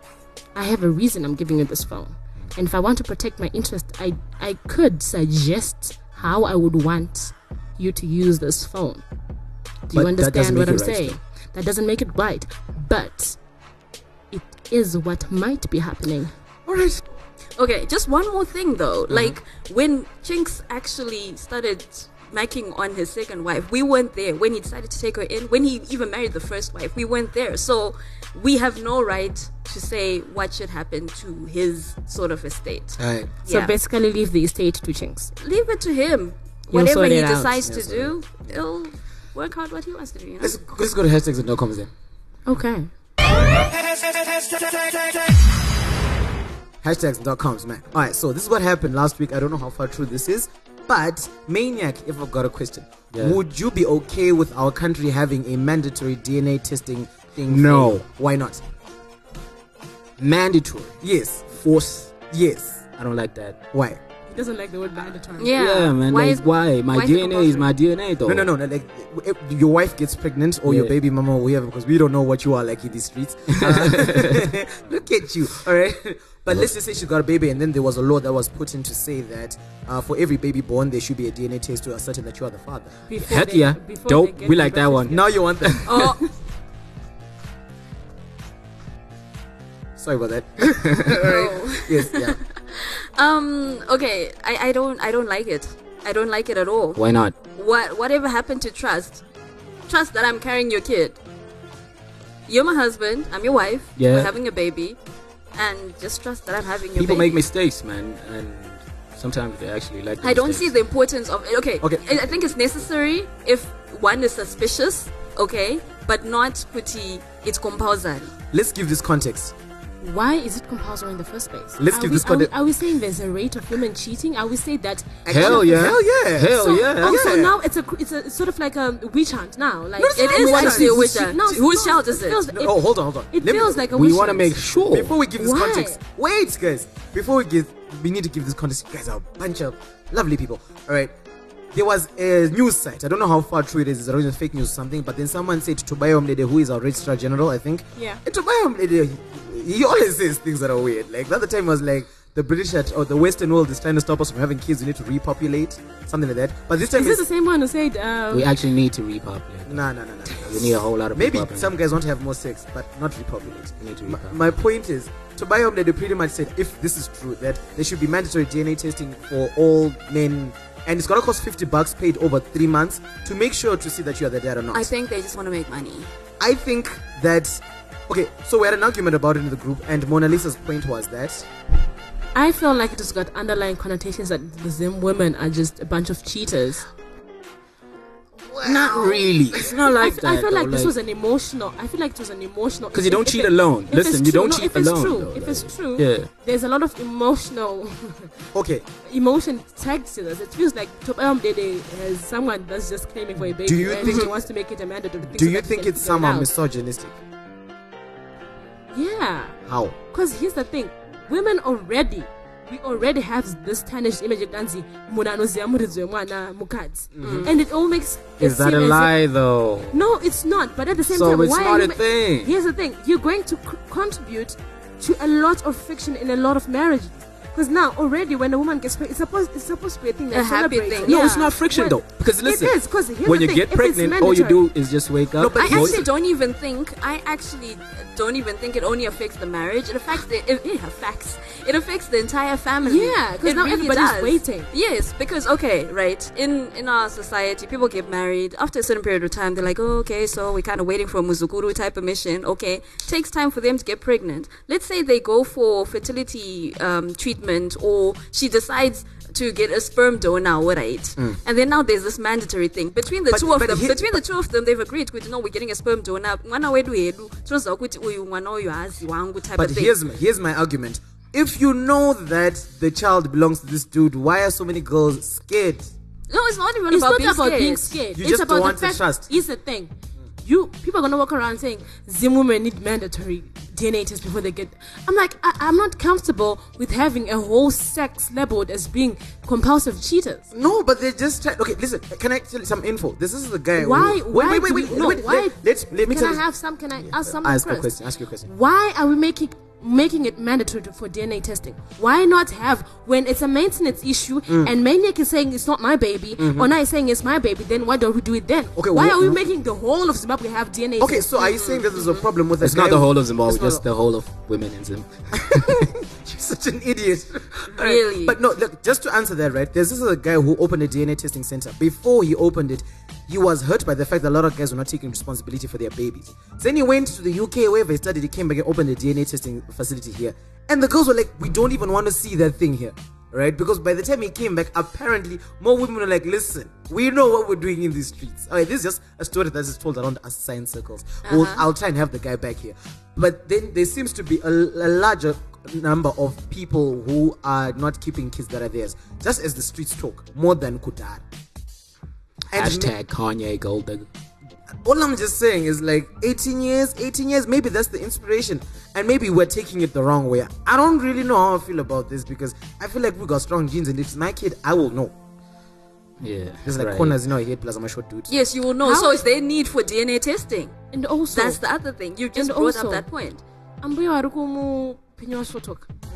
I have a reason I'm giving you this phone. And if I want to protect my interest, I, I could suggest how I would want you to use this phone. Do you But that doesn't understand make what I'm it right, saying? That doesn't make it right, but it is what might be happening. All right. Okay, just one more thing though. Mm-hmm. Like when Chinks actually started macking on his second wife, we weren't there. When he decided to take her in, when he even married the first wife, we weren't there. So we have no right to say what should happen to his sort of estate. Uh, All right. So Yeah. basically, leave the estate to Chinks. Leave it to him. He'll Whatever sort he it out. decides to do, he'll work out what he wants to do. You know? Let's, let's go to hashtags and no comments then. Okay. Hashtags.coms, man. All right. So this is what happened last week. I don't know how far true this is, but Maniac, if I've got a question, Yeah. would you be okay with our country having a mandatory DNA testing thing? No. for- Why not? Mandatory. Yes. Force. Yes. I don't like that. Why? He doesn't like the word mandatory. Yeah, Yeah, man. Why? Like, why? My why is it DNA is my DNA, though. No, no, no, no. Like, if your wife gets pregnant or your Oh. Yeah. baby mama or whoever, because we don't know what you are like in these streets. Uh-huh. Uh, look at you, all right? But let's just say she got a baby, and then there was a law that was put in to say that uh, for every baby born, there should be a DNA test to ascertain that you are the father. Before Heck they- yeah. before they Dope. get We the like that birth one. Now you want that. Oh, Sorry about that. All right. Yes, yeah. Um. Okay. I, I don't. I don't like it. I don't like it at all. Why not? What Whatever happened to trust? Trust that I'm carrying your kid. You're my husband. I'm your wife. Yeah. We're having a baby, and just trust that I'm having your People baby. make mistakes, man, and sometimes they actually like. the I don't see mistakes. the importance of. Okay. Okay. I, I think it's necessary if one is suspicious. Okay. But not puti. It's compulsory. Let's give this context. Why is it compulsory in the first place? Let's Are give we- this are we, context- are we saying there's a rate of women cheating? Are we saying that? Hell yeah! Hell yeah. Hell so, yeah! Oh, so Yeah. now it's a cr- it's a it's sort of like a witch hunt now. Like It is what actually a witch she- hunt. No, Who no, shouted it? feels- No, oh, hold on, hold on. It Let me- feels like a witch we want to hunt. make sure. Before we give this Why? context, wait, guys. Before we give, we need to give this context. You guys are a bunch of lovely people. All right. There was a news site. I don't know how far true it is. It's already fake news or something. But then someone said Tobias Mlede, who is our registrar general, I think. Yeah. And Tobias Mlede, he, he always says things that are weird. Like the other time was like the British at, or the Western world is trying to stop us from having kids. We need to repopulate, something like that. But this time Is this the it's same one who said? Um, we actually need to repopulate. no, no, no, no. no. We need a whole lot of Maybe repopulate. some guys want to have more sex, but not repopulate. We need to My, repopulate. my point is, Tobias Omlede pretty much said, if this is true, that there should be mandatory DNA testing for all men, and it's gonna cost 50 bucks paid over three months to make sure to see that you are the dad or not. I think they just want to make money. I think that. Okay, so we had an argument about it in the group, and Mona Lisa's point was that. I feel like it has got underlying connotations that the Zim women are just a bunch of cheaters. Not really. It's not I, like f- that. I feel though, like this was an emotional. I feel like it was an emotional. 'Cause you don't if cheat alone. if Listen, it's you true- don't no, cheat if it's alone, True, though, if like, it's true, yeah. there's a lot of emotional Okay, emotion tagged to this. It feels like Top Elm Dede has someone that's just claiming for a baby. Do you and think- she wants to make it a mandatory? thing do so you that she think can it's figure it somehow out. misogynistic? Yeah, How? because here's the thing: women already. We already have this tarnished image of Danzi, Munano Ziamurizu, Mwana Mukadzi. And it all makes. it Mm-hmm. Is that seem a as if- lie, though? No, it's not. But at the same So time, it's why not are a you ma- thing. Here's the thing: you're going to c- contribute to a lot of friction in a lot of marriages. Because now already when a woman gets pregnant, it's supposed it's supposed to be a thing that's happy celebrated. thing, No, Yeah. it's not friction Well, though. Because listen, is, 'cause here's when the you thing, get if it's pregnant, all you mandatory- do is just wake up. I most- actually don't even think. I actually don't even think it only affects the marriage. It affects the it, it affects it affects the entire family. Yeah, 'cause It now everybody's waiting. Yes, because okay, right in in our society, people get married after a certain period of time. They're like, oh, okay, so we're kind of waiting for a muzukuru type of mission. Okay, takes time for them to get pregnant. Let's say they go for fertility um, treatment, or she decides. To get a sperm donor, right? Mm. And then now there's this mandatory thing between the But- two of but them. he- between the two of them they've agreed kuti no we're getting a sperm donor mwana wedu hedu tinoziva kuti uyu mwana uyu haazi wangu type But of thing here's my, here's my argument. If you know that the child belongs to this dude, why are so many girls scared? no it's not even it's about, not being, about scared. being scared. You it's just about don't the want to fact, trust. It's the thing. You people are gonna walk around saying Zim women need mandatory DNA tests before they get. I'm like I, I'm not comfortable with having a whole sex labeled as being compulsive cheaters. No, but they're just trying. Okay, listen. Can I tell you some info? This is the guy. who- Why? Wait, why wait, wait, do wait. we- no, wait, why? Let, let, let me can tell I you- have some? Can I ask someone Ask your first? question. Ask your question. Why are we making making it mandatory to- for DNA testing? Why not have when it's a maintenance issue Mm. and Maniac is saying it's not my baby, Mm-hmm. or now is saying it's my baby? Then why don't we do it then? Okay, why wh- are we wh- making the whole of Zimbabwe have DNA? Okay, tests? so are you saying that there's a problem with It's the guy not the who- whole of Zimbabwe, it's not just the- the whole of women in Zim. You're such an idiot. Alright, Really? But no, look, just to answer that, right? There's this is a guy who opened a DNA testing center. Before he opened it, he was hurt by the fact that a lot of guys were not taking responsibility for their babies. Then he went to the UK, wherever he studied, he came back and opened a DNA testing facility here. And the girls were like, we don't even want to see that thing here. Right? Because by the time he came back, apparently more women were like, listen, we know what we're doing in these streets. All right, this is just a story that is told around us science circles. We'll- I'll try and have the guy back here. But then there seems to be a, a larger number of people who are not keeping kids that are theirs, just as the streets talk, more than Kutar. And ma- Hashtag Kanye Gold Digger. all I'm just saying is like 18 years, 18 years, maybe that's the inspiration. And maybe we're taking it the wrong way. I don't really know how I feel about this because I feel like we got strong genes, and if it's my kid, I will know. Yeah. There's like right. corners in our head, plus I'm a short dude. yes you will know How- so is there need for dna testing and also that's the other thing you just And brought also- up that point ambuya vari kumupenya wasvotoka